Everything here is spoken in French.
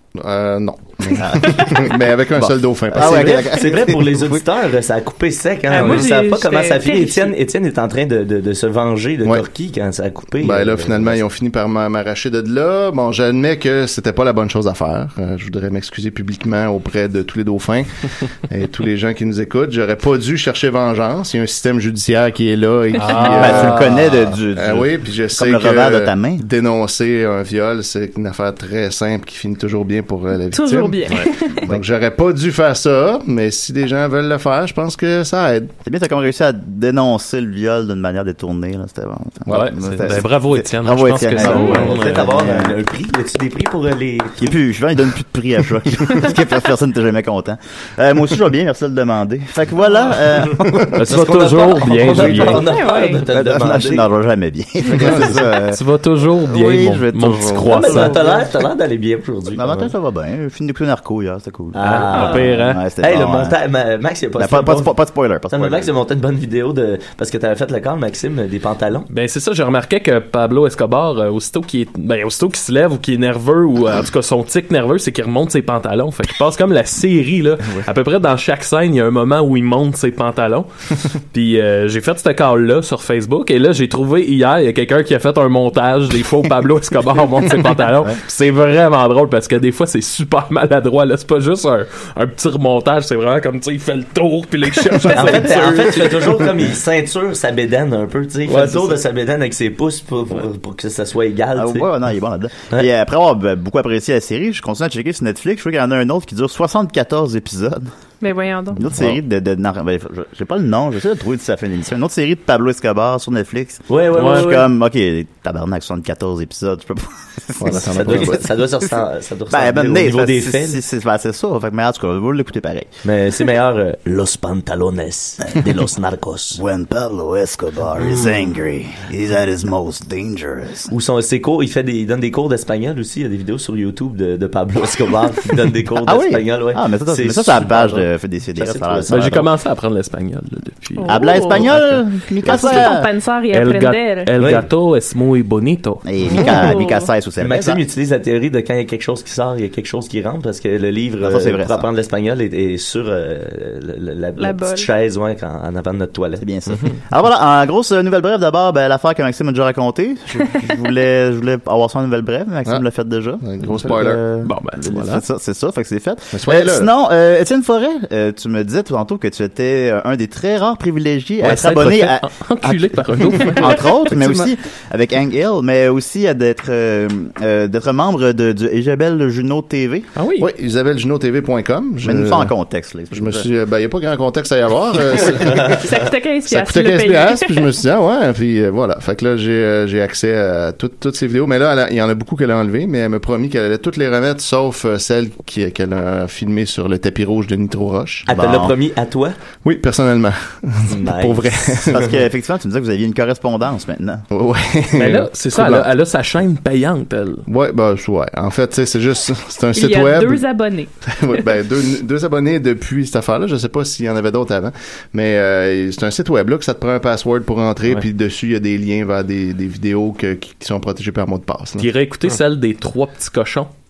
Euh, non. Mais avec un seul dauphin. parce Ah que ouais, c'est vrai. ok, d'accord. C'est vrai pour les auditeurs, euh, ça a coupé sec. Hein, Ah, moi, on ne savait j'ai- pas comment ça a fini. j'étais Étienne, terrifiée. Étienne est en train de, de, de se venger de Ouais. Corky quand ça a coupé. Ben Euh, là, finalement, ils ont fini par m'a- m'arracher de là. Bon, j'admets que c'était pas la bonne chose à faire. Euh, je voudrais m'excuser publiquement auprès de tous les dauphins et tous les gens qui nous écoutent. J'aurais pas dû chercher vengeance. Il y a un système judiciaire qui est là et qui... Ben, tu euh, le connais de, du, du- euh, oui, puis je sais le que revers de ta main. dénoncer un viol, c'est une affaire très simple qui finit toujours bien pour euh, la victime. Toujours bien. Donc j'aurais pas dû faire ça, mais si des gens veulent le faire, je pense que ça aide. C'est bien, t'as comme réussi à dénoncer le viol d'une manière détournée, là. C'était bon. Ouais, c'est- ben, bravo, Étienne. Bravo, Je pense Étienne. que Ah, ouais, ça va. ouais, on va euh, peut-être avoir un, un prix. Y a-tu des prix pour euh, les. Et puis, je vais, il donne plus de prix à choc. Parce que personne n'était jamais content. Euh, moi aussi, je vais bien, merci de le demander. Fait que voilà, euh, Tu vas toujours bien, on a Julien. on a peur Ouais, de ouais. te le non, je demander. n'en vais jamais bien. Fait que c'est ça, euh, Tu vas toujours bien, Oui, mon, je vais mon toujours- petit Ah, mais croissant. t'as l'air- T'as l'air d'aller bien aujourd'hui. ma matin, ça va bien. Je finis de plus narco hier, c'était cool. Ah. Ouais, c'était Hey, bon, le hein. montage. Ma- Max, il a Mais posté. pas, une pas, bonne- pas- pas de spoiler. Pas de Ça me spoiler. Max a monté une bonne vidéo de. Parce que t'avais fait le corps, Maxime, des pantalons. Ben c'est ça, je remarquais que Pablo Escobar, euh, aussitôt qu'il est, ben, aussitôt qu'il se lève ou qu'il est nerveux ou euh, en tout cas son tic nerveux, c'est qu'il remonte ses pantalons. Fait qu'il passe comme la série là. À peu près dans chaque scène, il y a un moment où il monte ses pantalons. Puis euh, j'ai fait ce call là sur Facebook et là j'ai trouvé hier il y a quelqu'un qui a fait un montage des fois où Pablo Escobar monte ses pantalons. Puis C'est vraiment drôle parce que des fois c'est super maladroit là. C'est pas juste un, un petit remontage, c'est vraiment comme tu sais il fait le tour puis là, il cherche la En fait, ceinture. en fait, il fait toujours comme il ceinture sa bédaine un peu, tu sais. Il fait Ouais, le tour c'est de sa bédaine avec ses pouces pour, pour, pour que ça soit égal, Ah, tu sais. ouais, non, il est bon là-dedans. Et après avoir ben, beaucoup apprécié la série, je continue à checker sur Netflix. Je trouve qu'il y en a un autre qui dure 74 épisodes. Mais voyons donc. Une autre série de. de, nar- ben, je- J'ai pas le nom, j'essaie de trouver si ça fait une émission. Une autre série de Pablo Escobar sur Netflix. Ouais, ouais, ouais, Je suis ouais. comme, ok, tabarnak, 74 épisodes, je peux pas. Ça, doit, ça doit se ressembler, ça doit Ben, ressembler ben, au c'est- niveau c'est- des c'est- faits. c'est- c'est- ben, c'est ça. Fait que, mais en tout cas, vous l'écoutez pareil. Mais c'est meilleur euh, Los Pantalones de los Narcos. When Pablo Escobar is angry, he's at his most dangerous. Ou son, ses cours, il, fait des, il donne des cours d'espagnol aussi. Il y a des vidéos sur YouTube de, de Pablo Escobar qui donne des cours Ah oui? d'espagnol. Ouais. Ah, mais ça, C'est mais ça, c'est la super page drôle. de FDCD. Ça, c'est ça a l'air- cool. ça a Ben, l'air j'ai drôle. commencé à apprendre l'espagnol là, depuis. Habla espagnol, mi Parce que Ah, ton casa. penseur y El, ga- apprendre. el Oui. gato es muy bonito. Et mi ca- Oh. mi casa es su cerveza. Maxime utilise la théorie de quand il y a quelque chose qui sort, il y a quelque chose qui rentre parce que le livre Ah, ça, c'est euh, vrai, pour ça. apprendre l'espagnol est, est sur euh, le- le- la, la bolle. petite chaise ouais, quand- en avant de notre toilette. C'est bien ça. Alors voilà, en grosse euh, nouvelle brève d'abord, ben, l'affaire que Maxime a déjà racontée. Je, je voulais, je voulais avoir ça en nouvelle brève, mais Maxime Ah. l'a fait déjà. Un gros spoiler. Euh, Bon, ben, voilà. C'est ça, c'est ça, fait que c'est fait. Mais soyez Euh, là, là. sinon, euh, Étienne Forêt, euh, tu me disais tout tantôt que tu étais euh, un des très rares privilégiés à être abonné à, Ah. Enculé par un autre. entre autres, mais aussi avec Ang Hill, mais aussi à d'être euh, euh, d'être membre de, du Isabelle Junot TV. Ah oui? Oui, isabelleginotv.com. Je Je mets une fois en contexte. Là, Je me suis, euh, ben, il n'y a pas grand contexte à y avoir. euh, c'est- Ça coûtait 15 ça coûtait 15 piastres, puis je me suis dit, ah ouais, puis euh, voilà. Fait que là, j'ai, euh, j'ai accès à toutes, toutes ces vidéos. Mais là, elle a- il y en a beaucoup qu'elle a enlevées, mais elle m'a promis qu'elle allait toutes les remettre, sauf euh, celles qui- qu'elle a filmées sur le tapis rouge de Nitro Roche. Elle te Bon. l'a promis à toi. Ben, Oui, personnellement. Pour vrai. Parce qu'effectivement, tu me disais que vous aviez une correspondance maintenant. ouais. Mais là, c'est ça, elle Troublant. a, elle a sa chaîne payante, elle. Ouais, ben, je- ouais. En fait, tu sais, c'est juste, c'est un Il site y a web. deux abonnés. Ouais, ben, deux, deux abonnés depuis cette affaire-là. Je sais pas s'il y en avait d'autres avant. Mais euh, c'est un site web là que ça te prend un password pour entrer, Ouais. puis dessus, il y a des liens vers des, des vidéos que- qui, qui sont protégées par mot de passe. là. Puis réécouter celle des trois petits cochons